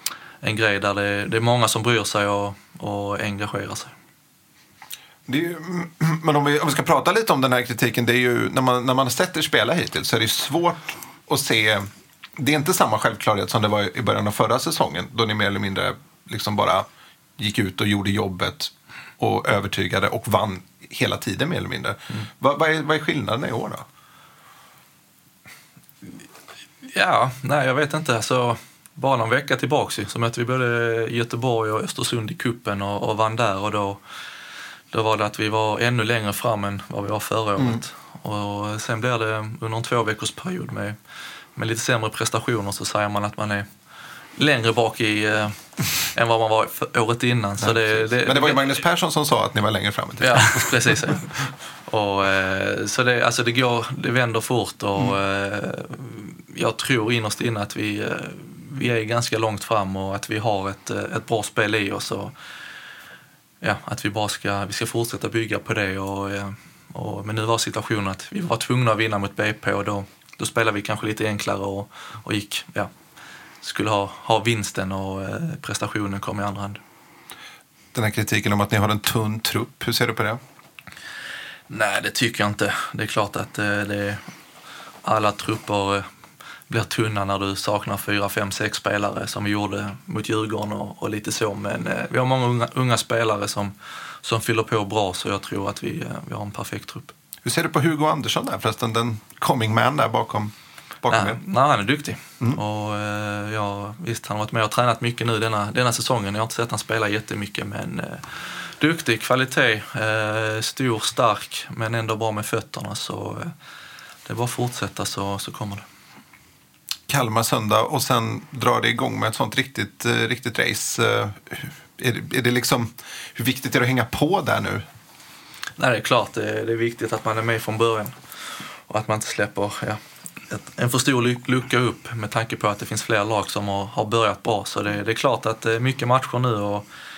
en grej där det, det är många som bryr sig och, och engagerar sig. Det ju, men om vi, om vi ska prata lite om den här kritiken. Det är ju, när, man, när man har sett er spela hittills så är det svårt att se, det är inte samma självklarhet som det var i början av förra säsongen då ni mer eller mindre liksom bara gick ut och gjorde jobbet och övertygade och vann hela tiden mer eller mindre. Mm. Vad, vad, är, vad är skillnaden i år då? Ja, nej jag vet inte. Alltså, bara någon vecka tillbaks ju, så mötte vi både Göteborg och Östersund i kuppen och, och vann där. Och då, då var det att vi var ännu längre fram än vad vi var förra året. Och sen blir det under en två veckors period med, med lite sämre prestationer så säger man att man är längre bak i eh, än vad man var för året innan. Så det, det, Men det var ju Magnus Persson som sa att ni var längre fram i tiden. Ja, precis. Ja. Och, eh, så det, alltså det, går, det vänder fort och eh, jag tror innerst inne att vi, eh, vi är ganska långt fram och att vi har ett, eh, ett bra spel i oss. Och, ja, att vi bara ska, vi ska fortsätta bygga på det. Och, eh, och, men nu var situationen att vi var tvungna att vinna mot BP och då, då spelade vi kanske lite enklare och, och gick, ja, skulle ha, ha vinsten och eh, prestationen kom i andra hand. Den här kritiken om att ni har en tunn trupp, hur ser du på det? Nej, det tycker jag inte. Det är klart att eh, det alla trupper eh, blir tunna när du saknar fyra, fem, sex spelare som vi gjorde mot Djurgården och, och lite så. Men eh, vi har många unga, unga spelare som, som fyller på bra så jag tror att vi, eh, vi har en perfekt trupp. Hur ser du på Hugo Andersson där förresten? Den coming man där bakom, bakom Nej, nej, han är duktig. Och, eh, ja, visst, han har varit med och tränat mycket nu denna, denna säsongen. Jag har inte sett han spela jättemycket men eh, duktig, kvalitet, eh, stor, stark men ändå bra med fötterna. Så eh, det är bara att fortsätta så, så kommer det. Kalmar söndag och sen drar det igång med ett sånt riktigt, eh, riktigt race. Eh, Är, det- är det liksom, hur viktigt är det att hänga på där nu? Nej, det är klart det är, det är viktigt att man är med från början och att man inte släpper ja, en för stor lucka upp med tanke på att det finns fler lag som har, har börjat bra. Så det, det är klart att det är mycket matcher nu och